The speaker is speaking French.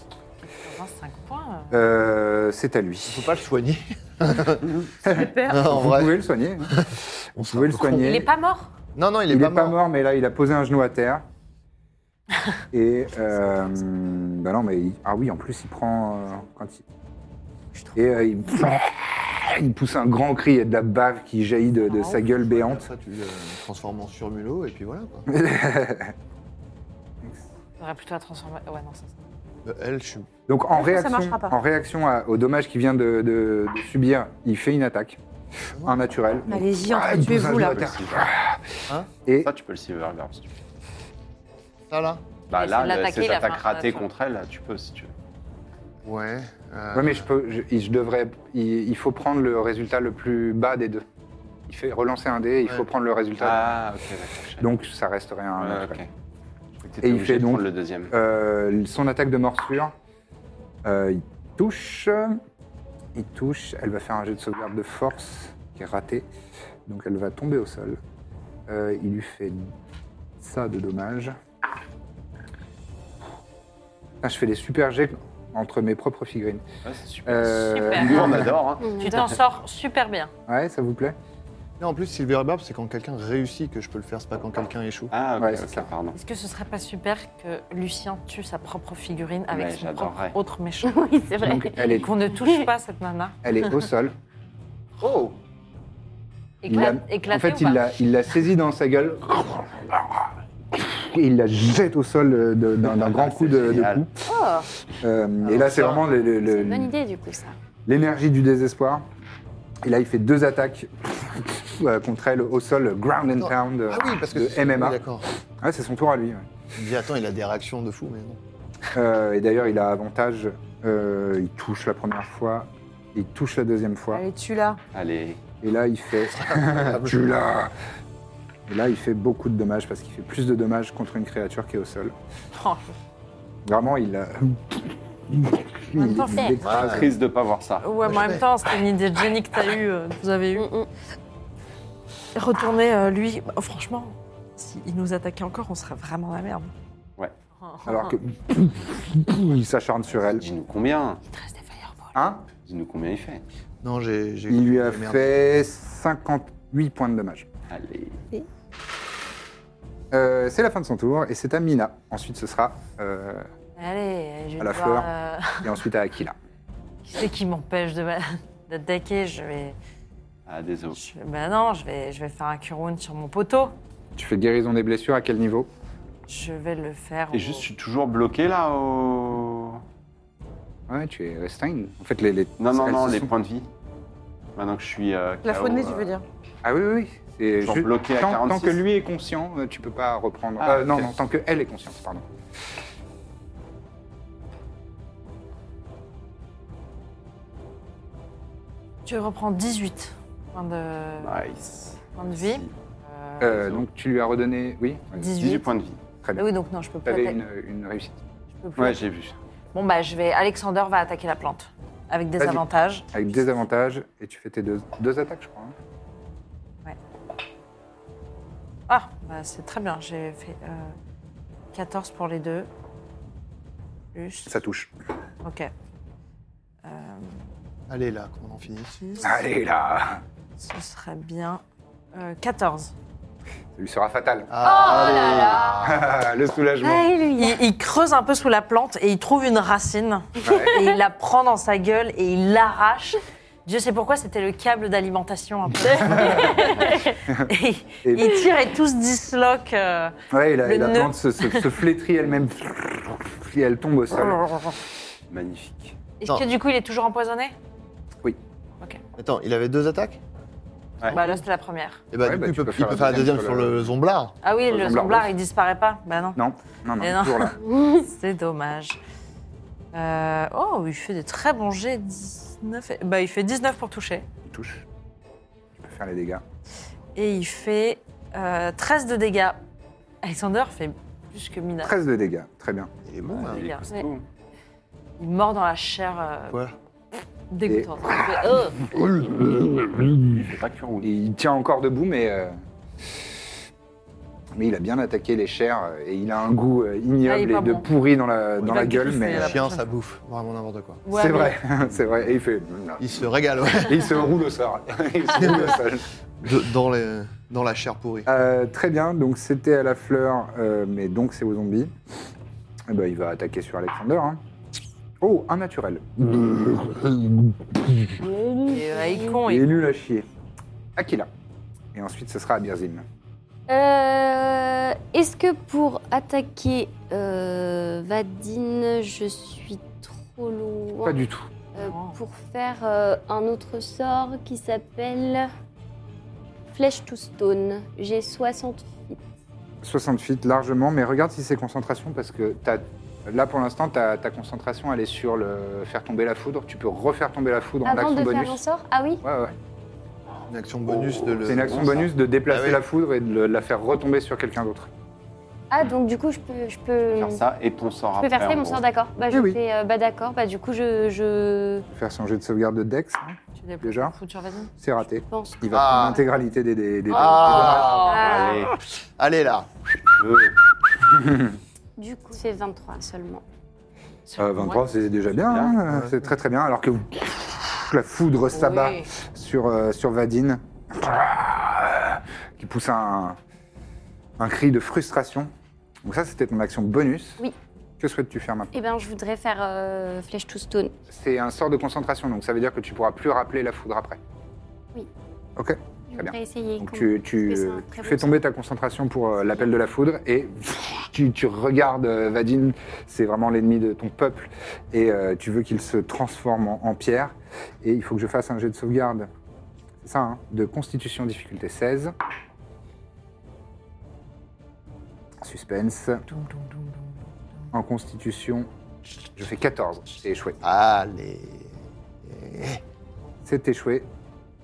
25 points. euh. Euh, c'est à lui. Faut pas le soigner. Super. en Vous vrai. pouvez le soigner. hein. On Vous pouvez le soigner. Il n'est pas mort Non, non, il est, Il pas, est pas mort. mort, mais là, il a posé un genou à terre. Et. euh, bah non, mais. il- ah oui, en plus, il prend. euh, quand il... Et euh, il... il pousse un grand cri. Il y a de la bave qui jaillit de, Ah de sa gueule béante. Ça, tu le transformes en surmulot et puis voilà. Quoi. On aurait plutôt la transformer. Ouais, non, ça. ça. Euh, Elle, je suis. Donc, en Ça réaction, marchera pas. en réaction à- au dommage qu'il vient de, de- de subir, il fait une attaque. Ah Un naturel. Allez-y, Ah, il pousse un entretuez-vous genou là. à terre. Hein c'est- Et Ça, tu peux le Silver Garb, si tu veux. Ça là Bah Mais c'est là, de là, l'attaquer, ces la attaques fin- ratées la fin. contre elle, là, tu peux si tu veux. Ouais. euh, Ouais, mais je peux, je, je devrais, il, il faut prendre le résultat le plus bas des deux. Il fait relancer un dé, il faut Ouais. prendre le résultat. Ah, ok, d'accord. Donc ça resterait un Ouais, naturel. ok. Je crois que Et t'étais il obligé fait de donc- prendre le deuxième. Euh, son attaque de morsure, euh, il touche, il touche. Elle va faire un jet de sauvegarde de force qui est raté, donc elle va tomber au sol. Euh, il lui fait ça de dommage. Putain, je fais des super jets entre mes propres figurines. Ouais, c'est super. Euh, Super. Nous, on adore, hein. Tu t'en sors super bien. Ouais, ça vous plaît Non, en plus, Silver Barb, c'est quand quelqu'un réussit que je peux le faire, c'est pas quand quelqu'un échoue. Ah, ok, Ouais, c'est ok, ça. pardon. Est-ce que ce serait pas super que Lucien tue sa propre figurine avec Mais son j'adorerais. propre autre méchant Oui, c'est vrai. Donc elle est, Qu'on ne touche pas cette nana. elle est au sol. Oh Il l'a- Éclate, éclatée en fait, ou pas il l'a, il l'a saisi dans sa gueule. Et il la jette au sol euh, de- d'un d'un grand coup de, C'est de génial. coup. Euh, et Alors là, c'est ça- vraiment le- le- C'est le- une bonne idée, du coup, ça. l'énergie du désespoir. Et là, il fait deux attaques euh, contre elle au sol, ground and Attends. pound euh, Ah oui, parce que. de c'est- MMA. oui, D'accord. Ouais, c'est son tour à lui. ouais. Il dit, attends, il a des réactions de fou, mais non. Euh, et d'ailleurs, il a avantage. Euh, il touche la première fois, il touche la deuxième fois. Allez, tu là. Allez, Et là, il fait. tu l'as Et là, il fait beaucoup de dommages parce qu'il fait plus de dommages contre une créature qui est au sol. Oh, Vraiment, il. a- Il, même temps, il c'est- écrase. triste de pas voir ça. Ouais, mais en même temps, c'était une idée de génie que t'as eue, euh, que vous avez eue. Retourner, euh, lui, bah, franchement, s'il nous attaquait encore, on serait vraiment dans la merde. Ouais. Alors que. Il s'acharne sur elle. Dis-nous combien Il te reste des fireballs. Hein Dis-nous combien il fait. Non, j'ai. j'ai- Il lui a j'ai merdé. fait 58 points de dommages. Allez. Euh, c'est la fin de son tour et c'est à Mina. Ensuite, ce sera. euh, Allez, je À la vais voir. euh, et ensuite à Aquila. qui c'est qui m'empêche de m'a- d'attaquer Je vais. Ah, désolé. je- bah non, je vais, je vais faire un Kurun sur mon poteau. Tu fais guérison des blessures à quel niveau Je vais le faire. Et au- juste, je suis toujours bloqué là au. Ouais, tu es restreint. En fait, les. les- Non, non, elles non, se les sont- points de vie. Maintenant que je suis. euh, La KO, faune, euh, tu veux dire Ah oui, oui, oui. C'est Genre ju- bloqué à tant, 46. tant que lui est conscient, euh, tu peux pas reprendre. Ah, Euh, Non, ok. non, tant que elle est consciente, pardon. Tu reprends 18 points de, euh, Nice. points de vie. Merci. Ah, Euh, donc tu lui as redonné, oui, 18. 18 points de vie. très Ah bien. oui, donc non, je peux plus. T'avais atta- une, une réussite. je peux plus. Ouais, j'ai vu. Bon, bah, je vais. Alexander va attaquer la plante. Avec des Vas-y. avantages. Avec des avantages, et tu fais tes deux, deux attaques, je crois. hein. Ah, bah, c'est très bien. J'ai fait euh, 14 pour les deux. Plus. Ça touche. Ok. Allez là, qu'on en Oh finisse. Allez là Ce serait bien. euh, 14. Ça lui sera fatal. Ah, allez. Ah, Le soulagement. Alléluia. Il, il creuse un peu sous la plante et il trouve une racine. Ouais. et il la prend dans sa gueule et il l'arrache. Dieu sait pourquoi, c'était le câble d'alimentation un peu. et, il tire et tout se disloque. euh, Ouais, et la, Le et la nœud. plante se, se- se flétrit elle-même et elle tombe au Oh. sol. Magnifique. Est-ce que du coup, il est toujours empoisonné Attends, il avait deux attaques Ouais. Bah là, c'était la première. Et bah, Ouais, du bah, coup, il tu peut, peux il faire peut la faire la deuxième deuxième sur sur le- le zomblard. Ah oui, Le le zomblard zomblard, rouge. il disparaît pas. Bah non, Non, non, non, Mais non. toujours là. c'est dommage. Euh, oh, il fait des très bons jets. 19 et- Bah, il fait 19 pour toucher. Tu touches. Tu peux faire les dégâts. Et il fait euh, 13 de dégâts. Alexander fait plus que Mina. 13 de dégâts, très bien. Il est bon, là. hein. Il est bien. costaud. Il mord dans la chair euh, Ouais. dégoûtante. Il fait, Oh Il fait pas que rouler. Il tient encore debout, mais. euh, Mais il a bien attaqué les chairs euh, et il a un goût euh, Ah, il ignoble est et pas de bon. pourri dans la, dans va la gueule, griffer, mais là. euh, Chien, ça bouffe vraiment n'importe quoi. Ouais, c'est mais- vrai, c'est vrai. Et il fait. Il se régale, ouais. Et il se roule au sol. Il se roule au sol. De- dans, les- dans la chair pourrie. Euh, très bien, donc c'était à la fleur, euh, mais donc c'est aux zombies. Eh ben, il va attaquer sur Alexander. hein. Oh, un naturel. Il est euh, il est con, Il est il- nul à chier. Aquila. Et ensuite, ce sera à Birzim. Euh, Est-ce que pour attaquer euh, Vadine, je suis trop loin Pas du tout. Euh, pour faire euh, un autre sort qui s'appelle Flèche to Stone. J'ai 60 feet. 60 feet largement, mais regarde si c'est concentration parce que t'as- là pour l'instant ta, ta concentration elle est sur le faire tomber la foudre. Tu peux refaire tomber la foudre en Avant action de bonus. faire un sort Ah oui Ouais, ouais. Une action bonus de Ah. le. C'est une action bon, ça. bonus de déplacer Ah oui. la foudre et de le- la faire retomber sur quelqu'un d'autre. Ah, donc du coup, je peux. Je peux... Faire ça et ton sort Je après. Mm. peux faire ça, en mon gros. sort, d'accord. Bah, je Eh oui. fais, euh, bah, d'accord. Bah, du coup, je, je Faire son jet de sauvegarde de Dex, hein, Tu l'as pris, déjà, foutu sur Vadine c'est raté. pense. Il va prendre Ah. l'intégralité des, des, des- Ah. Allez, Allez là. je- Du coup, c'est 23 seulement. Euh, 23, c'est déjà bien, C'est bien, hein, c'est très très bien. Alors que vous- la foudre s'abat Oui. sur, euh, sur Vadine, qui pousse un, un cri de frustration. Donc ça, c'était ton action bonus. Oui. Que souhaites-tu faire maintenant Eh ben, je voudrais faire euh, Flèche to Stone. C'est un sort de concentration, donc ça veut dire que tu pourras plus rappeler la foudre après. Oui. Ok. Je Très bien. voudrais essayer. Donc quand- tu, tu, Est-ce que c'est un euh, tu très bon fais sort tomber ta concentration pour euh, l'appel de la foudre et tu, tu regardes euh, Vadine, c'est vraiment l'ennemi de ton peuple et euh, tu veux qu'il se transforme en, en pierre et il faut que je fasse un jet de sauvegarde. C'est ça, hein, de constitution difficulté 16. Suspense. En constitution, je fais 14, c'est échoué. Allez. C'est échoué,